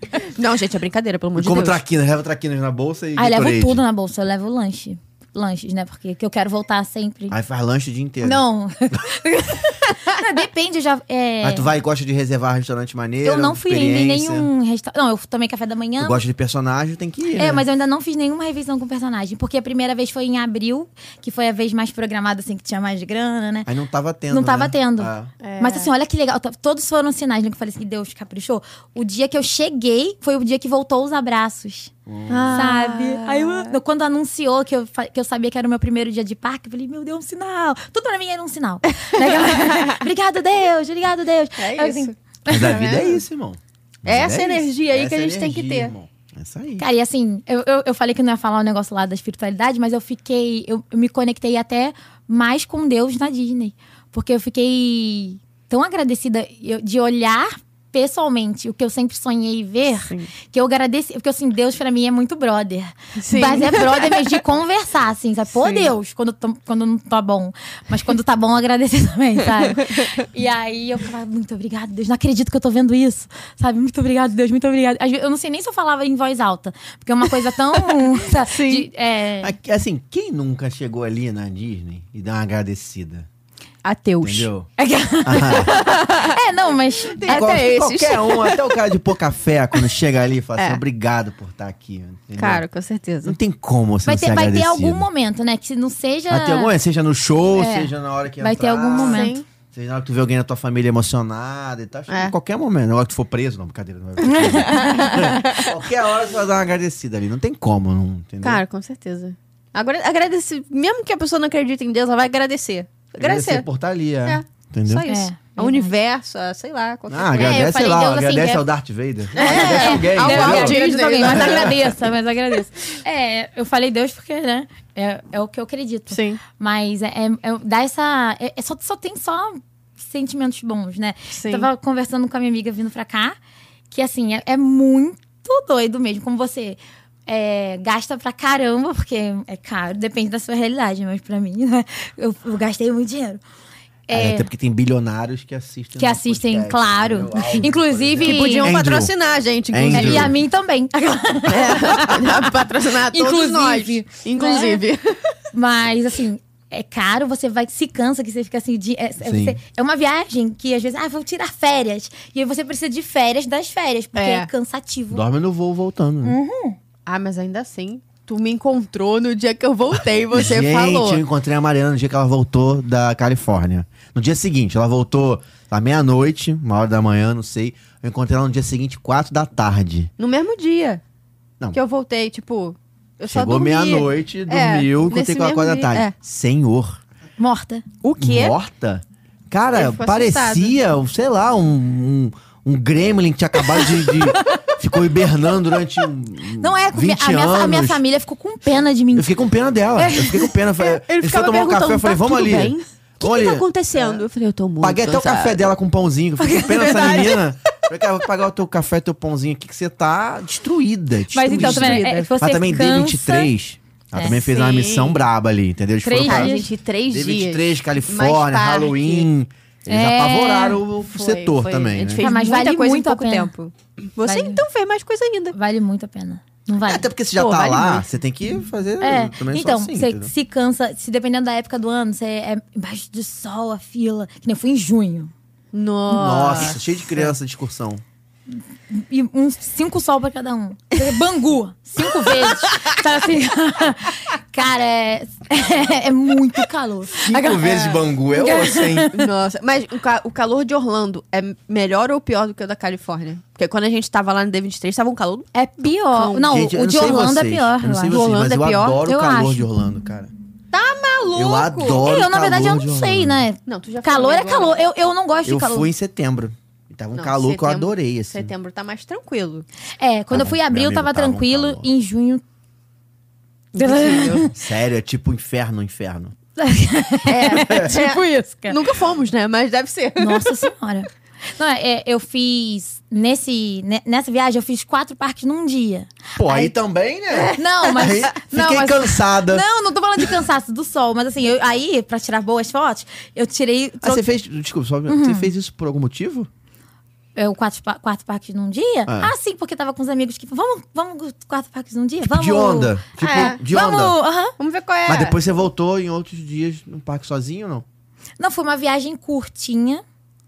Não, gente, é brincadeira, pelo amor E de como Deus. traquinas, leva traquinas na bolsa e Aí Ah, eu Gatorade. levo tudo na bolsa, eu levo lanche. Lanches, né? Porque que eu quero voltar sempre. Aí faz lanche o dia inteiro. Não. Não, Depende, eu já. é, Mas Ah, tu vai e gosta de reservar restaurante maneiro, eu não fui ainda em experiência. nenhum restaurante. Não, eu tomei café da manhã. Tu gosta de personagem, tem que ir, É, né? mas eu ainda não fiz nenhuma revisão com personagem. Porque a primeira vez foi em abril, que foi a vez mais programada, assim, que tinha mais grana, né? Aí não tava tendo, Não tava né? tendo. Ah. É. Mas assim, olha que legal. t- Todos foram sinais, né? Que eu falei assim, Deus caprichou. O dia que eu cheguei foi o dia que voltou os abraços. Ah. Sabe? Aí eu- quando anunciou que eu, fa- que eu sabia que era o meu primeiro dia de parque, eu falei, meu Deus, um sinal. Tudo pra mim era um sinal. Né? obrigado, Deus, obrigado, Deus. É Aí, isso. assim, Mas a vida é isso, irmão. A É vida essa energia aí que a Essa gente tem que energia, ter. irmão. Essa aí. Cara, e assim, eu, eu, eu falei que não ia falar o negócio lá da espiritualidade, mas eu fiquei. Eu, eu me conectei até mais com Deus na Disney. Porque eu fiquei tão agradecida eu- de olhar pessoalmente o que eu sempre sonhei ver, que eu agradeci. Porque assim, Deus pra mim é muito brother. Sim. Mas é brother mesmo de conversar, assim, sabe? Pô, Deus, quando, tô- quando não tá bom. Mas quando tá bom, eu agradecer também, sabe? E aí eu falava, muito obrigado, Deus. Não acredito que eu tô vendo isso, sabe? Muito obrigado, Deus, muito obrigado. Às ve- Eu não sei nem se eu falava em voz alta, porque é uma coisa tão. sabe, Sim. de- é, Aqui, Assim, quem nunca chegou ali na Disney e deu uma agradecida? Ateus. Entendeu? é, não, mas. Até Qual- esses. qualquer um, até o cara de pouca fé, quando chega ali, fala É. assim, obrigado por estar aqui. entendeu? Cara, com Não certeza. tem como você Vai não ter, ser vai ter agradecido. algum momento, né? Que se não seja. Vai ter algum, seja no show, É. seja na hora que Vai ter entrar, algum momento. Seja na hora que tu vê alguém da tua família emocionada e tal. Acho que É. Em qualquer momento. Na hora que tu for preso, não, brincadeira. Não vai preso. qualquer hora tu vai dar uma agradecida ali. Não tem como, não, entendeu? Cara, com certeza. Agora, agradecer. Mesmo que a pessoa não acredite em Deus, ela vai agradecer. Agradecer. por estar ali, é. É. Entendeu? Só isso. É, ao universo, a, sei lá, qualquer Ah, coisa. É, eu agradece, falei, sei lá, Deus, assim, agradece que- ao Darth Vader. É, Agradece alguém, ao é, entendeu? Walt agradeço Disney, alguém, né? mas agradeça, mas agradeça. É, eu falei Deus porque, né? É, é o que eu acredito. Sim. Mas é, é- é- dá essa. é- é só, só tem só sentimentos bons, né? Sim. Tava conversando com a minha amiga vindo pra cá, que assim, é, é muito doido mesmo. Como você é, gasta pra caramba, porque é caro, depende da sua realidade, mas pra mim, né? Eu, eu gastei muito dinheiro. É, Até porque tem bilionários que assistem. Que nosso assistem, podcast, claro. entendeu? Ao vivo, Inclusive- por exemplo. Que podiam Andrew. patrocinar a gente, inclusive. Andrew. E a mim também. É, patrocinar a todos Inclusive. nós. Inclusive. Mas, assim, é caro, você vai, se cansa, que você fica assim. de- é, é- Sim. você- é uma viagem que às vezes, ah, vou tirar férias. E aí você precisa de férias das férias, porque é, É. cansativo. Dorme no voo voltando, né? Ah, mas ainda assim, tu me encontrou no dia que eu voltei, você Gente, falou. eu encontrei a Mariana no dia que ela voltou da Califórnia. No dia seguinte, ela voltou à meia-noite, uma hora da manhã, não sei. Eu encontrei ela no dia seguinte, quatro da tarde. No mesmo dia Não. que eu voltei, tipo, eu só Chegou dormi. meia-noite, É, dormiu, encontrei nesse com ela mesmo quatro da dia, tarde. é. Senhor, Morta. O quê? morta? Ele Cara, ficou parecia, sei lá, um, um, um gremlin que tinha acabado de... de- ficou hibernando durante um, Não é, com- 20 a, minha, anos. a minha família ficou com pena de mim. Eu fiquei com pena dela. Eu fiquei com pena. Falei, a gente foi É. ficava tomar um café, eu perguntando, falei, "Tá vamos tudo ali. bem? O que, que tá acontecendo? Eu falei, eu tô muito Paguei até o cansada. café dela com pãozinho. Eu Fiquei com pena dessa menina. Falei, cara, vou pagar o teu café, teu pãozinho aqui, que você tá destruída. Mas então, destruída. também, é, você Ela também cansa- É, D23. Ela também fez uma Sim. missão braba ali, entendeu? Eles Três foram pra Cara, dias. gente, três dias. D23, Mais Califórnia, parque. Halloween. Eles É, apavoraram o setor também, A gente né? fez Ah, mas muita vale coisa em muito a pouco pena. tempo. Você Vale. então fez mais coisa ainda. Vale muito a pena. Não vale? Até porque você já Pô, tá vale lá, muito. você tem que fazer É, também então, só assim, você entendeu? se cansa, se dependendo da época do ano, você é embaixo do sol, a fila. Que nem eu fui em junho. Nossa. Nossa, cheio de criança, discussão. E uns cinco sol pra cada um. Bangu, cinco vezes. Sabe assim? Cara, é, é muito calor. Cinco vezes de Bangu, é osso, hein? Nossa, mas o, ca- o calor de Orlando é melhor ou pior do que o da Califórnia? Porque quando a gente tava lá no D23, tava um calor. É pior. Não, Gente, eu o de sei Orlando é vocês, Eu não pior. sei acho. vocês, Orlando mas é eu pior? adoro Eu o calor acho. de Orlando, cara. Maluco! Eu adoro Tá Eu, o na verdade, eu calor de não sei, Orlando. né? Não, tu já falou Calor é agora. calor. Eu, eu não gosto Eu de calor. fui em setembro. E tava um Não, calor que eu setembro- adorei, assim. Setembro tá mais tranquilo. É, quando Tá eu fui em bom, abril, meu tava amigo, tá bom, tranquilo. tá bom. em junho. Sério, é tipo inferno, inferno. tipo isso, cara. Nunca fomos, né? Mas deve ser. Nossa senhora. Não, é, é, eu fiz. Nesse, ne- nessa viagem, eu fiz quatro parques num dia. Pô, aí, também, né? Não, mas. Aí não, fiquei mas- cansada. Não, não tô falando de cansaço do sol, mas assim, eu- aí, pra tirar boas fotos, eu tirei. Ah, tro- você fez. Desculpa, só, você fez isso por algum motivo? eu, é, quatro, pa- quatro parques num dia? Ah, sim, porque tava com os amigos que. Vamos, vamos quatro parques num dia? vamos. De onda. Tipo, É. de onda. vamos, aham. Vamos ver qual é. Mas depois você voltou em outros dias no parque sozinho ou não? Não, foi uma viagem curtinha.